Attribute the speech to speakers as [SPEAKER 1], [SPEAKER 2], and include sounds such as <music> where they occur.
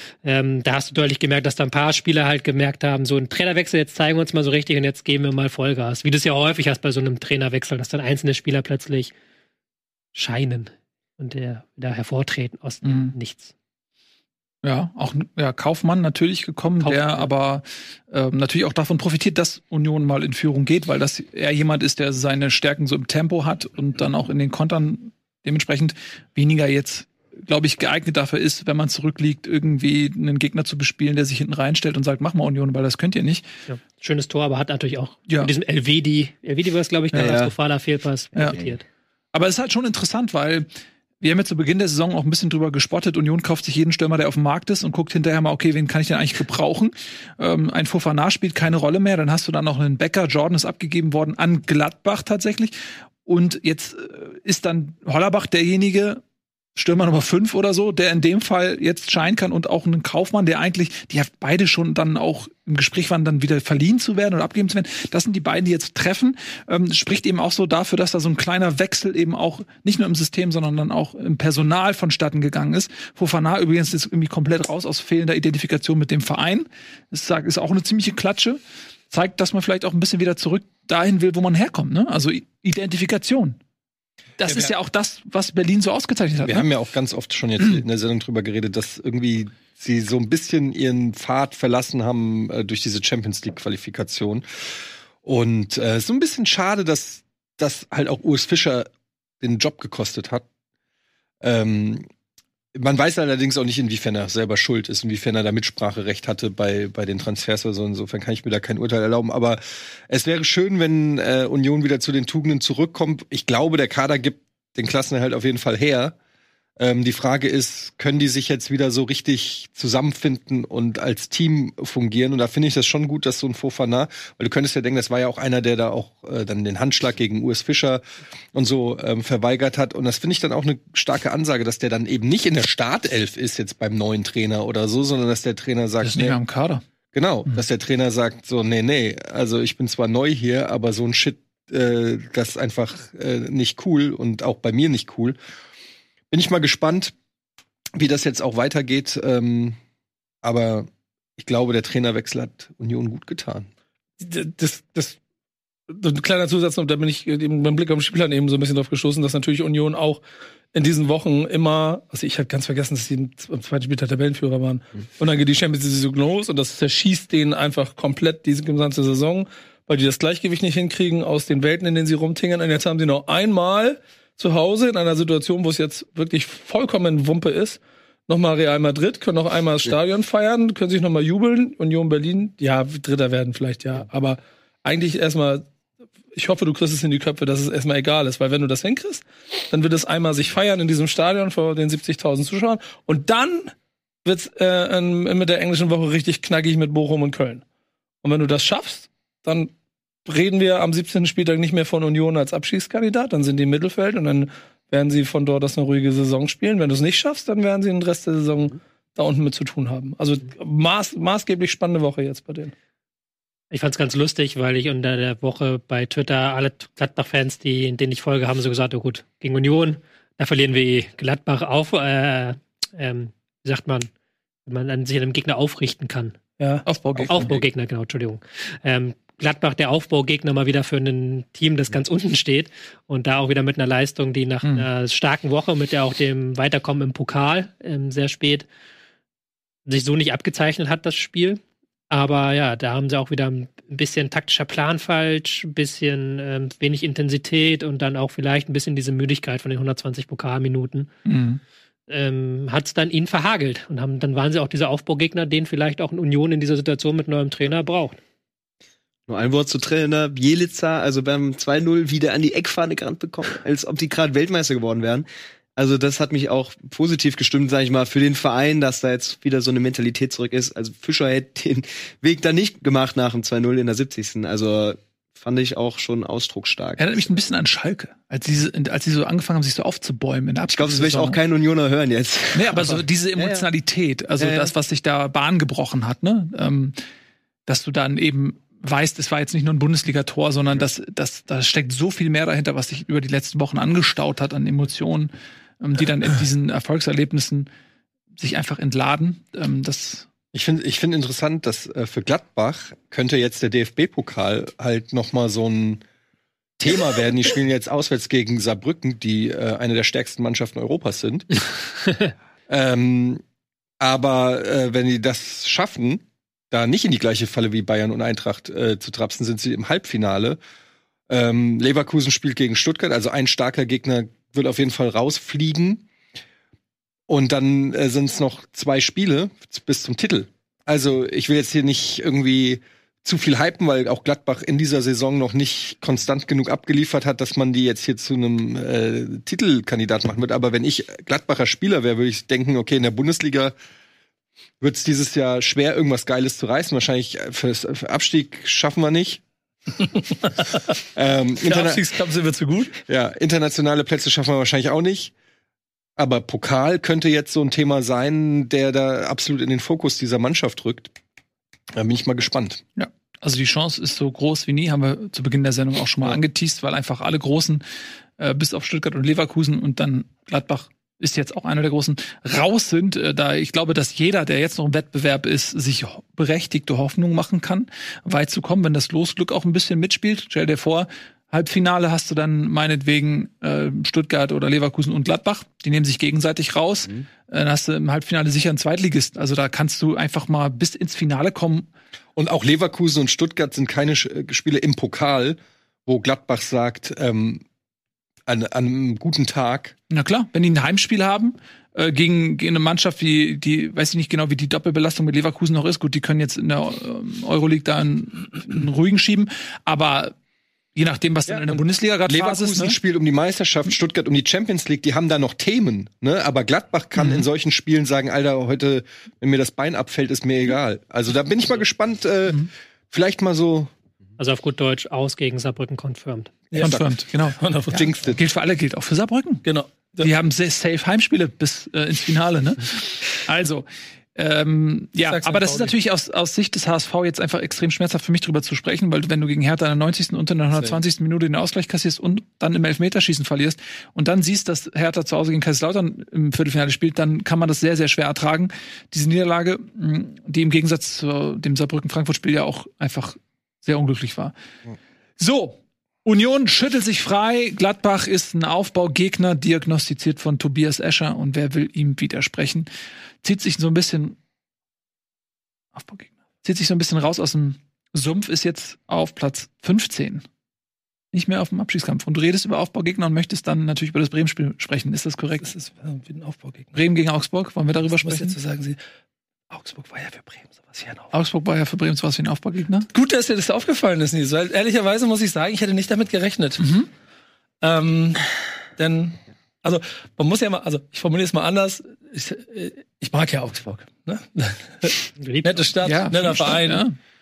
[SPEAKER 1] Ähm, da hast du deutlich gemerkt, dass da ein paar Spieler halt gemerkt haben, so ein Trainerwechsel, jetzt zeigen wir uns mal so richtig und jetzt geben wir mal Vollgas. Wie du es ja häufig hast bei so einem Trainerwechsel, dass dann einzelne Spieler plötzlich scheinen und der wieder hervortreten aus dem
[SPEAKER 2] Mhm.
[SPEAKER 1] Nichts.
[SPEAKER 2] Ja, auch ja, Kaufmann natürlich gekommen,
[SPEAKER 1] Kaufmann,
[SPEAKER 2] der
[SPEAKER 1] ja.
[SPEAKER 2] aber ähm, natürlich auch davon profitiert, dass Union mal in Führung geht, weil das eher jemand ist, der seine Stärken so im Tempo hat und dann auch in den Kontern dementsprechend weniger jetzt, glaube ich, geeignet dafür ist, wenn man zurückliegt, irgendwie einen Gegner zu bespielen, der sich hinten reinstellt und sagt, mach mal Union, weil das könnt ihr nicht.
[SPEAKER 1] Ja. Schönes Tor, aber hat natürlich auch
[SPEAKER 2] Ja.
[SPEAKER 1] mit diesem Elvedi, Elvedi war es, glaube ich,
[SPEAKER 3] Ja, ja.
[SPEAKER 1] katastrophaler Fehlpass profitiert.
[SPEAKER 2] Aber es ist halt schon interessant, weil wir haben ja zu Beginn der Saison auch ein bisschen drüber gespottet. Union kauft sich jeden Stürmer, der auf dem Markt ist und guckt hinterher mal, okay, wen kann ich denn eigentlich gebrauchen? Ähm, ein Fofana spielt keine Rolle mehr. Dann hast du dann noch einen Becker. Jordan ist abgegeben worden an Gladbach tatsächlich. Und jetzt äh, ist dann Hollerbach derjenige, Stürmer Nummer 5 oder so, der in dem Fall jetzt scheinen kann und auch einen Kaufmann, der eigentlich, die hat beide schon dann auch im Gespräch waren, dann wieder verliehen zu werden oder abgeben zu werden. Das sind die beiden, die jetzt treffen. Ähm, spricht eben auch so dafür, dass da so ein kleiner Wechsel eben auch nicht nur im System, sondern dann auch im Personal vonstatten gegangen ist. Fofana übrigens ist irgendwie komplett raus aus fehlender Identifikation mit dem Verein. Das ist auch eine ziemliche Klatsche. Zeigt, dass man vielleicht auch ein bisschen wieder zurück dahin will, wo man herkommt. Ne? Also Identifikation. Das
[SPEAKER 4] Ja,
[SPEAKER 2] ist ja auch das, was Berlin so ausgezeichnet hat.
[SPEAKER 4] Wir
[SPEAKER 2] ne?
[SPEAKER 4] haben ja auch ganz oft schon jetzt in der Sendung drüber geredet, dass irgendwie sie so ein bisschen ihren Pfad verlassen haben äh, durch diese Champions League Qualifikation. Und äh, so ein bisschen schade, dass das halt auch Urs Fischer den Job gekostet hat. Ähm, man weiß allerdings auch nicht, inwiefern er selber schuld ist, inwiefern er da Mitspracherecht hatte bei, bei den Transfers oder so. Insofern kann ich mir da kein Urteil erlauben. Aber es wäre schön, wenn äh, Union wieder zu den Tugenden zurückkommt. Ich glaube, der Kader gibt den Klassenerhalt auf jeden Fall her. Ähm, die Frage ist, können die sich jetzt wieder so richtig zusammenfinden und als Team fungieren? Und da finde ich das schon gut, dass so ein Fofana, weil du könntest ja denken, das war ja auch einer, der da auch äh, dann den Handschlag gegen Urs Fischer und so ähm, verweigert hat. Und das finde ich dann auch eine starke Ansage, dass der dann eben nicht in der Startelf ist jetzt beim neuen Trainer oder so, sondern dass der Trainer
[SPEAKER 2] Das
[SPEAKER 4] sagt,
[SPEAKER 2] ist nicht
[SPEAKER 4] nee,
[SPEAKER 2] mehr am Kader.
[SPEAKER 4] Genau, dass der Trainer sagt so, nee, nee, also ich bin zwar neu hier, aber so ein Shit, äh, das ist einfach äh, nicht cool und auch bei mir nicht cool. Bin ich mal gespannt, wie das jetzt auch weitergeht. Ähm, aber ich glaube, der Trainerwechsel hat Union gut getan.
[SPEAKER 5] das, das, so ein kleiner Zusatz noch, da bin ich beim Blick auf den Spielplan eben so ein bisschen drauf gestoßen, dass natürlich Union auch in diesen Wochen immer, also ich hatte ganz vergessen, dass sie im am zweiten Spieltag Tabellenführer waren. Und dann geht die Champions League Saison los und das zerschießt denen einfach komplett diese gesamte Saison, weil die das Gleichgewicht nicht hinkriegen aus den Welten, in denen sie rumtingern. Und jetzt haben sie noch einmal zu Hause in einer Situation, wo es jetzt wirklich vollkommen Wumpe ist, nochmal Real Madrid, können noch einmal das Stadion feiern, können sich nochmal jubeln. Union Berlin, ja, Dritter werden vielleicht, ja. Aber eigentlich erstmal, ich hoffe, du kriegst es in die Köpfe, dass es erstmal egal ist, weil wenn du das hinkriegst, dann wird es einmal sich feiern in diesem Stadion vor den 70.000 Zuschauern und dann wird's äh, mit der englischen Woche richtig knackig mit Bochum und Köln. Und wenn du das schaffst, dann reden wir am 17. Spieltag nicht mehr von Union als Abschießkandidat, dann sind die im Mittelfeld und dann werden sie von dort aus eine ruhige Saison spielen. Wenn du es nicht schaffst, dann werden sie den Rest der Saison da unten mit zu tun haben. Also maß, maßgeblich spannende Woche jetzt bei denen.
[SPEAKER 1] Ich fand's ganz lustig, weil ich unter der Woche bei Twitter alle Gladbach-Fans, die, denen ich folge, haben so gesagt, oh gut, gegen Union, da verlieren wir eh. Gladbach auf, äh, ähm, wie sagt man, wenn man an sich einem Gegner aufrichten kann.
[SPEAKER 5] Ja.
[SPEAKER 2] Aufbaugegner.
[SPEAKER 1] Aufbaugegner, genau, Entschuldigung. Ähm, Gladbach der Aufbaugegner mal wieder für ein Team, das ganz unten steht und da auch wieder mit einer Leistung, die nach
[SPEAKER 2] Hm.
[SPEAKER 1] einer starken Woche mit der auch dem Weiterkommen im Pokal ähm, sehr spät sich so nicht abgezeichnet hat, das Spiel. Aber ja, da haben sie auch wieder ein bisschen taktischer Plan falsch, ein bisschen ähm, wenig Intensität und dann auch vielleicht ein bisschen diese Müdigkeit von den 120 Pokalminuten.
[SPEAKER 2] Mhm.
[SPEAKER 1] Ähm, hat es dann ihnen verhagelt und haben, dann waren sie auch dieser Aufbaugegner, den vielleicht auch eine Union in dieser Situation mit neuem Trainer braucht.
[SPEAKER 3] Nur ein Wort zu Trainer. Bielica, also beim 2-0 wieder an die Eckfahne gerannt bekommen, als ob die gerade Weltmeister geworden wären. Also das hat mich auch positiv gestimmt, sage ich mal, für den Verein, dass da jetzt wieder so eine Mentalität zurück ist. Also Fischer hätte den Weg da nicht gemacht nach dem 2-0 in der 70. Also fand ich auch schon ausdrucksstark.
[SPEAKER 2] Erinnert mich ein bisschen an Schalke, als sie, als sie so angefangen haben, sich so aufzubäumen. In der
[SPEAKER 3] Ich glaube, das will ich auch
[SPEAKER 2] Abstiegssaison.
[SPEAKER 3] kein Unioner hören jetzt.
[SPEAKER 2] Nee, aber so <laughs> diese Emotionalität, also
[SPEAKER 3] Ja, ja.
[SPEAKER 2] das, was sich da Bahn gebrochen hat, ne? Ähm, dass du dann eben weißt, es war jetzt nicht nur ein Bundesligator, sondern das, das, da steckt so viel mehr dahinter, was sich über die letzten Wochen angestaut hat an Emotionen, ähm, die dann in diesen Erfolgserlebnissen sich einfach entladen. Ähm, das
[SPEAKER 4] Ich finde ich finde interessant, dass äh, für Gladbach könnte jetzt der DFB-Pokal halt noch mal so ein Thema <laughs> werden. Die spielen jetzt auswärts gegen Saarbrücken, die äh, eine der stärksten Mannschaften Europas sind. <laughs> ähm, aber äh, wenn die das schaffen, da nicht in die gleiche Falle wie Bayern und Eintracht äh, zu trapsen, sind sie im Halbfinale. Ähm, Leverkusen spielt gegen Stuttgart, also ein starker Gegner wird auf jeden Fall rausfliegen. Und dann äh, sind es noch zwei Spiele bis zum Titel. Also ich will jetzt hier nicht irgendwie zu viel hypen, weil auch Gladbach in dieser Saison noch nicht konstant genug abgeliefert hat, dass man die jetzt hier zu einem äh, Titelkandidat machen wird. Aber wenn ich Gladbacher Spieler wäre, würde ich denken, okay, in der Bundesliga wird es dieses Jahr schwer, irgendwas Geiles zu reißen. Wahrscheinlich fürs, für Abstieg schaffen wir nicht. <laughs> ähm, interna
[SPEAKER 5] Abstiegskampf sind wir zu gut.
[SPEAKER 4] ja, internationale Plätze schaffen wir wahrscheinlich auch nicht. Aber Pokal könnte jetzt so ein Thema sein, der da absolut in den Fokus dieser Mannschaft rückt. Da bin ich mal gespannt.
[SPEAKER 2] Ja, also die Chance ist so groß wie nie, haben wir zu Beginn der Sendung auch schon mal angeteased, weil einfach alle Großen, äh, bis auf Stuttgart und Leverkusen und dann Gladbach ist jetzt auch einer der Großen, raus sind. Äh, da ich glaube, dass jeder, der jetzt noch im Wettbewerb ist, sich berechtigte Hoffnung machen kann, weit zu kommen, wenn das Losglück auch ein bisschen mitspielt. Stell dir vor, Halbfinale hast du dann meinetwegen äh, Stuttgart oder Leverkusen und Gladbach. Die nehmen sich gegenseitig raus. Äh, Dann hast du im Halbfinale sicher einen Zweitligisten. Also da kannst du einfach mal bis ins Finale kommen
[SPEAKER 4] Und auch Leverkusen und Stuttgart sind keine äh, Spiele im Pokal, wo Gladbach sagt, ähm, an, an einem guten Tag.
[SPEAKER 2] Na klar, wenn die ein Heimspiel haben äh, gegen, gegen eine Mannschaft, wie die, weiß ich nicht genau, wie die Doppelbelastung mit Leverkusen noch ist. Gut, die können jetzt in der ähm, Euroleague da einen, einen ruhigen schieben, aber je nachdem, was dann in der Bundesliga gerade
[SPEAKER 4] Leverkusen
[SPEAKER 2] ist, ne?
[SPEAKER 4] spielt um die Meisterschaft, Stuttgart um die Champions League, die haben da noch Themen, ne? Aber Gladbach kann
[SPEAKER 2] Mhm.
[SPEAKER 4] in solchen Spielen sagen, Alter, heute, wenn mir das Bein abfällt, ist mir egal. Also da bin ich mal gespannt, äh,
[SPEAKER 2] Mhm.
[SPEAKER 4] vielleicht mal so
[SPEAKER 1] Also auf gut Deutsch aus gegen Saarbrücken confirmed.
[SPEAKER 2] Confirmed, genau.
[SPEAKER 4] it.
[SPEAKER 2] Gilt für alle, gilt auch für Saarbrücken.
[SPEAKER 5] Genau.
[SPEAKER 2] Die haben sehr safe Heimspiele bis äh, ins Finale, ne? <laughs> Also, Ähm, ja, aber das ist natürlich aus, aus Sicht des HSV jetzt einfach extrem schmerzhaft für mich drüber zu sprechen, weil wenn du gegen Hertha in der 90. und in der 120. Minute den Ausgleich kassierst und dann im Elfmeterschießen verlierst und dann siehst, dass Hertha zu Hause gegen Kaiserslautern im Viertelfinale spielt, dann kann man das sehr, sehr schwer ertragen. Diese Niederlage, mh, die im Gegensatz zu dem Saarbrücken-Frankfurt-Spiel ja auch einfach sehr unglücklich war. So, Union schüttelt sich frei. Gladbach ist ein Aufbaugegner, diagnostiziert von Tobias Escher. Und wer will ihm widersprechen? Zieht sich so ein bisschen Aufbaugegner. Zieht sich so ein bisschen raus aus dem Sumpf, ist jetzt auf Platz 15. Nicht mehr auf dem Abschiedskampf. Und du redest über Aufbaugegner und möchtest dann natürlich über das Bremen-Spiel sprechen. Ist das korrekt?
[SPEAKER 5] Das ist äh, wie ein Aufbaugegner.
[SPEAKER 2] Bremen gegen Augsburg, wollen wir darüber
[SPEAKER 5] muss
[SPEAKER 2] sprechen?
[SPEAKER 5] jetzt so sagen, sie, Augsburg war ja für Bremen sowas hier ein Aufbau.
[SPEAKER 2] Augsburg war ja für Bremen sowas wie ein Aufbaugegner.
[SPEAKER 5] Gut, dass dir das aufgefallen ist, Nils, weil ehrlicherweise muss ich sagen, ich hätte nicht damit gerechnet.
[SPEAKER 2] Mhm.
[SPEAKER 5] Ähm, denn, also, man muss ja mal, also, ich formuliere es mal anders. Ich, äh, ich mag ja Augsburg. Ne? Nette Stadt, netter Verein.
[SPEAKER 2] Ja.